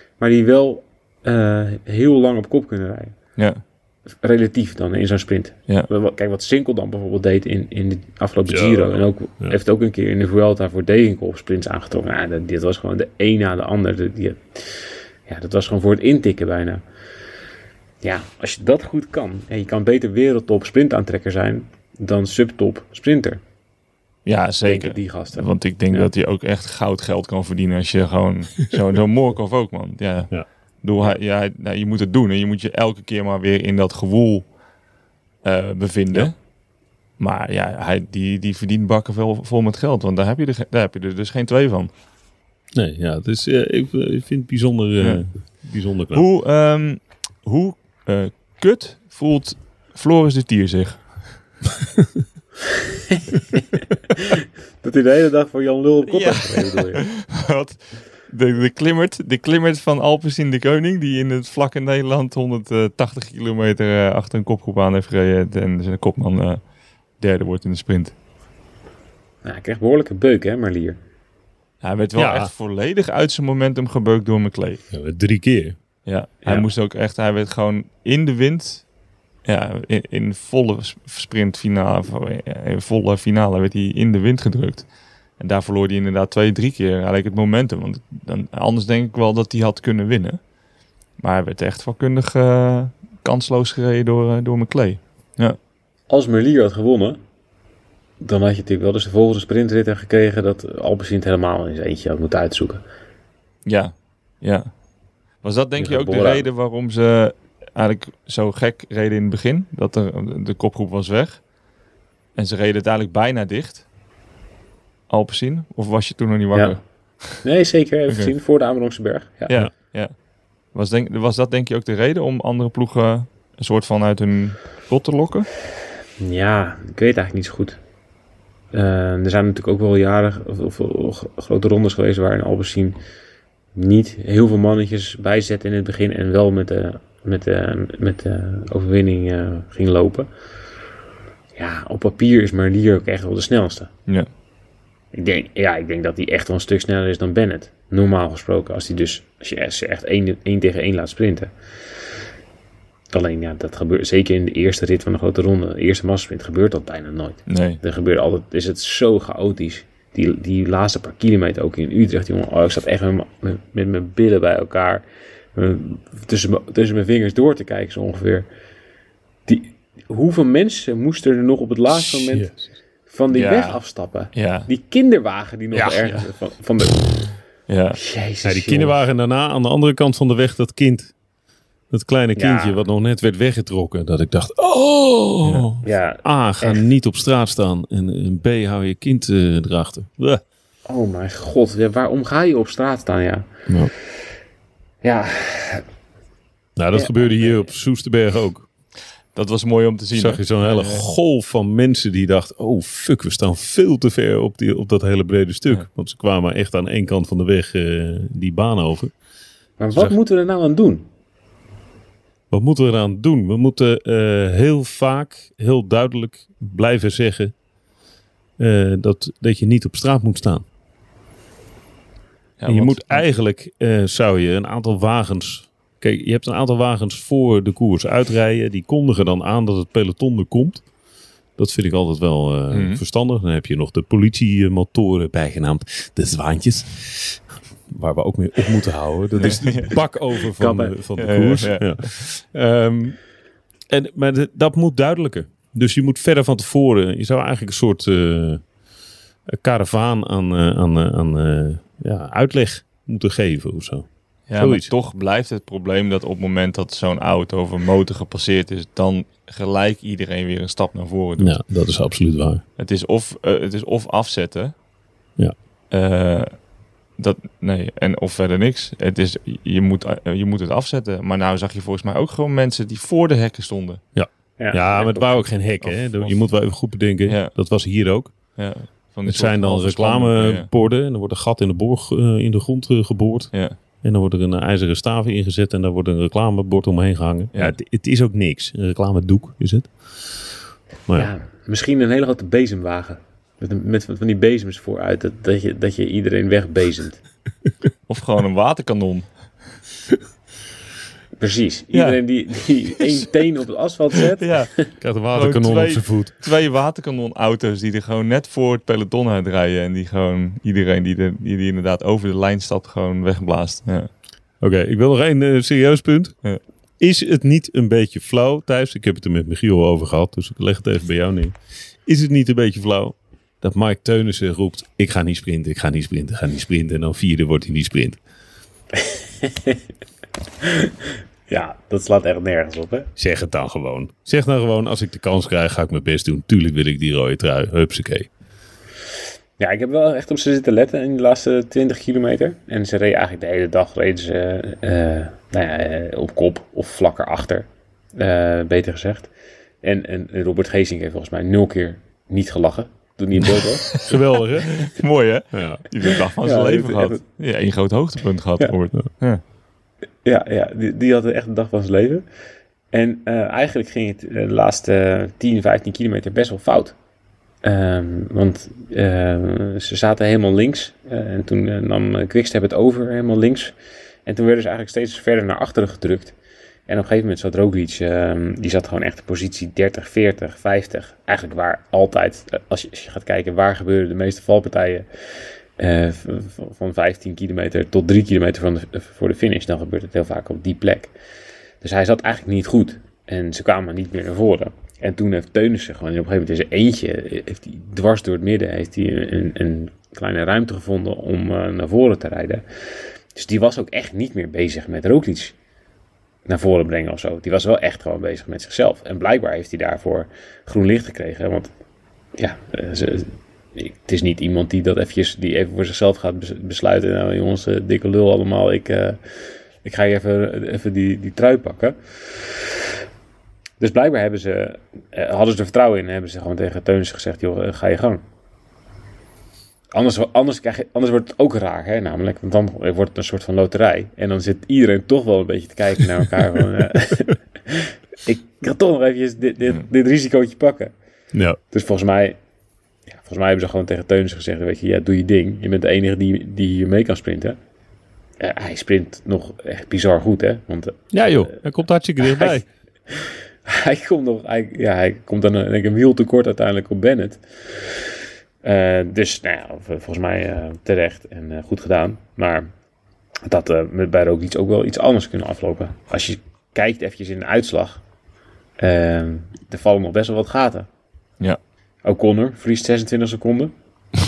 maar die wel eh, heel lang op kop kunnen rijden. Ja, relatief dan in zo'n sprint. Ja. Kijk, wat Sinkel dan bijvoorbeeld deed in, in de afgelopen. Giro. En ook, Ja. heeft ook een keer in de Vuelta voor Degenkolb sprints aangetrokken. Nou, dat, dit was gewoon de een na de ander. De- die, ja, dat was gewoon voor het intikken bijna. Ja, als je dat goed kan. En je kan beter wereldtop sprintaantrekker zijn dan subtop sprinter. ja zeker. die gasten. Want ik denk Ja. dat hij ook echt goud geld kan verdienen als je gewoon zo zo'n Morkov ook man. Ja. Ja. Doe, hij, ja, nou, je moet het doen en je moet je elke keer maar weer in dat gewoel eh, bevinden. Ja. Maar ja, hij, die, die verdient bakken vol, vol met geld, want daar heb, je er, daar heb je er dus geen twee van. Nee, ja, het is, eh, ik, ik vind het bijzonder, Ja. bijzonder knap. Hoe, ehm, hoe kut voelt Floris de Tier zich? Dat hij de hele dag voor Jan Lul op kop Ja. heeft? Wat? De, de, klimmert, de klimmert van Alpecin de Koning, die in het vlakke Nederland 180 kilometer eh, achter een kopgroep aan heeft gereden en zijn kopman eh, derde wordt in de sprint. Nou, hij krijgt behoorlijke beuk, hè, Marlier. Hij werd wel Ja. echt volledig uit zijn momentum gebeukt door McLean. Ja, drie keer. Ja, hij Ja. moest ook echt, hij werd gewoon in de wind, ja, in, in volle sprintfinale, in volle finale werd hij in de wind gedrukt. En daar verloor hij inderdaad twee, drie keer eigenlijk het momentum. Want dan, anders denk ik wel dat hij had kunnen winnen. Maar hij werd echt vakkundig eh, kansloos gereden door, eh, door McLean. Als Merlier had gewonnen, dan had je natuurlijk wel dus de volgende sprintrit en gekregen dat Alpecin het helemaal in zijn eentje had moeten uitzoeken. Ja, ja. Was dat denk Je je ook de reden waarom ze eigenlijk zo gek reden in het begin? Dat er, de kopgroep was weg. En ze reden uiteindelijk bijna dicht. Alpecin? Of was je toen nog niet wakker? Ja. Nee, zeker. Even gezien voor de Amerongse berg. Ja. Ja, ja. Was, denk, was dat denk je ook de reden om andere ploegen een soort van uit hun pot te lokken? Ja, ik weet eigenlijk niet zo goed. Eh, er zijn natuurlijk ook wel jaren of, of, grote rondes geweest waarin Alpecin niet heel veel mannetjes bijzette in het begin en wel met de, met de, met de overwinning eh, ging lopen. Ja, op papier is Merlier ook echt wel de snelste. Ja. Ik denk, ja, ik denk dat hij echt wel een stuk sneller is dan Bennett. Normaal gesproken, als, hij dus, als je echt één, één tegen één laat sprinten. Alleen, ja, dat gebeurt zeker in de eerste rit van de grote ronde. De eerste massasprint gebeurt dat bijna nooit. Nee. Er gebeurt altijd, is het zo chaotisch. Die, die laatste paar kilometer ook in Utrecht, jongen. Oh, ik zat echt met mijn billen bij elkaar. Eh, tussen, mijn- tussen mijn vingers door te kijken, zo ongeveer. Die, hoeveel mensen moesten er nog op het laatste moment Jezus. van die Ja. weg afstappen? Ja. Die kinderwagen die nog Ja, ergens van, van de... Ja. Jezus, Ja, die kinderwagen en daarna aan de andere kant van de weg dat kind. Dat kleine Ja. kindje wat nog net werd weggetrokken. Dat ik dacht, oh. Ja, A, ga Echt. niet op straat staan. En, en B, hou je kind eh, erachter. Bleh. oh mijn god. Ja, waarom ga je op straat staan, ja? Nou, Ja, nou, dat Ja. gebeurde hier op Soesterberg ook. Dat was mooi om te zien. Zag hè? je zo'n hele golf van mensen die dachten... oh fuck, we staan veel te ver op, die, op dat hele brede stuk. Ja. Want ze kwamen echt aan één kant van de weg eh, die baan over. maar wat moeten we er nou aan doen? Wat moeten we eraan doen? We moeten eh, heel vaak, heel duidelijk blijven zeggen... eh, dat, dat je niet op straat moet staan. En je want- moet eigenlijk, eh, zou je een aantal wagens... Kijk, je hebt een aantal wagens voor de koers uitrijden. Die kondigen dan aan dat het peloton er komt. Dat vind ik altijd wel eh, Mhm. verstandig. Dan heb je nog de politiemotoren bijgenaamd de zwaantjes. Waar we ook mee op moeten houden. Dat is de bak over van, de- van de ja, koers. ja. Ja. Ehm, en, maar de- dat moet duidelijker. Dus je moet verder van tevoren... Je zou eigenlijk een soort eh karavaan aan, aan, aan ja, uitleg moeten geven of zo. Ja, maar toch blijft het probleem dat op het moment dat zo'n auto of een motor gepasseerd is, dan gelijk iedereen weer een stap naar voren doet. Ja, dat is absoluut waar. Het, is of, eh, het is of afzetten. Ja. Eh, dat, nee, en of verder niks. Het is, je, moet, eh, je moet het afzetten. Maar nou zag je volgens mij ook gewoon mensen die voor de hekken stonden. Ja, maar het waren ook geen hekken. Hè? Of- Je moet wel even goed bedenken. Ja. Dat was hier ook. Ja, van Het zijn dan reclameborden. En dan wordt een gat in de, borg, eh, in de grond eh, geboord. Ja. En dan wordt er een eh, ijzeren staaf ingezet. En daar wordt een reclamebord omheen gehangen. Ja, Ja. het, het is ook niks. Een reclamedoek is het. Maar ja. Ja, misschien een hele grote bezemwagen. Met, een- met van die bezems vooruit. Dat, dat, je, dat je iedereen wegbezemt. Of gewoon een waterkanon. Precies. Ja. Iedereen die, die één teen op het asfalt zet. Ja, krijgt een waterkanon op twee- zijn voet. twee waterkanonauto's die er gewoon net voor het peloton uitrijden. En die gewoon iedereen die, er, die, die inderdaad over de lijn stapt gewoon wegblaast. Ja. Oké, ik wil nog één eh, serieus punt. Ja. Is het niet een beetje flauw, Thijs? Ik heb het er met Michiel over gehad, dus ik leg het even bij jou neer. Is het niet een beetje flauw dat Mike Teunissen roept... ik ga niet sprinten, ik ga niet sprinten, ik ga niet sprinten... en dan vierde wordt hij niet sprint. Ja, dat slaat echt nergens op, hè? Zeg het dan gewoon. Zeg dan gewoon, als ik de kans krijg, ga ik mijn best doen. Tuurlijk wil ik die rode trui. Hupsakee. Ja, ik heb wel echt op ze zitten letten in de laatste 20 kilometer. En ze reden eigenlijk de hele dag reden ze, eh, nou ja, eh, op kop of vlak erachter. eh beter gezegd. En, en Robert Geesink heeft volgens mij nul keer niet gelachen toen hij in beeld was. Geweldig, hè? Mooi hè? Ja. Die heeft de dag van zijn leven gehad. echt- Ja, één groot hoogtepunt gehad. Ja. Ja. Ja, ja die, die had echt een dag van zijn leven. En eh, eigenlijk ging het eh, de laatste 10, 15 kilometer best wel fout. Ehm, want eh, ze zaten helemaal links. eh, en toen eh, nam eh, Quickstep het over, helemaal links. En toen werden ze eigenlijk steeds verder naar achteren gedrukt. En op een gegeven moment zat Roglic, ehm, die zat gewoon echt in positie 30, 40, 50. Eigenlijk waar altijd, eh, als je, als je gaat kijken waar gebeuren de meeste valpartijen... eh, van 15 kilometer tot 3 kilometer van voor de finish, dan gebeurt het heel vaak op die plek. Dus hij zat eigenlijk niet goed. En ze kwamen niet meer naar voren. En toen heeft Teunissen gewoon op een gegeven moment in zijn eentje, heeft hij dwars door het midden, heeft hij een, een kleine ruimte gevonden om eh, naar voren te rijden. Dus die was ook echt niet meer bezig met Roglic naar voren brengen of zo. Die was wel echt gewoon bezig met zichzelf. En blijkbaar heeft hij daarvoor groen licht gekregen. Want ja, eh, ze, ik- het is niet iemand die dat eventjes, die even voor zichzelf gaat bes- besluiten. Nou jongens, eh, dikke lul allemaal, ik, eh, ik ga je even, even die, die trui pakken. Dus blijkbaar hebben ze, eh, hadden ze er vertrouwen in en hebben ze gewoon tegen Teunis gezegd, joh, ga je gang. Anders, anders, krijg je, anders wordt het ook raar, hè, namelijk. Want dan wordt het een soort van loterij. En dan zit iedereen toch wel een beetje te kijken naar elkaar. van, ik ga toch nog eventjes dit, dit, dit risicootje pakken. Ja. Dus volgens mij, volgens mij hebben ze gewoon tegen Teunis gezegd, weet je, ja, doe je ding. Je bent de enige die, die hier mee kan sprinten. Hij sprint nog echt bizar goed, hè. Want eh, ja, joh. Hij komt hartstikke dichtbij. hij komt nog, hij, ja, hij komt dan een, denk ik, een wiel tekort uiteindelijk op Bennett. Eh, dus nou ja, volgens mij eh, terecht en goed gedaan. Maar dat eh met bij Roglic ook wel iets anders kunnen aflopen. Als je kijkt eventjes in de uitslag, er vallen nog best wel wat gaten. Ja. O'Connor verliest 26 seconden.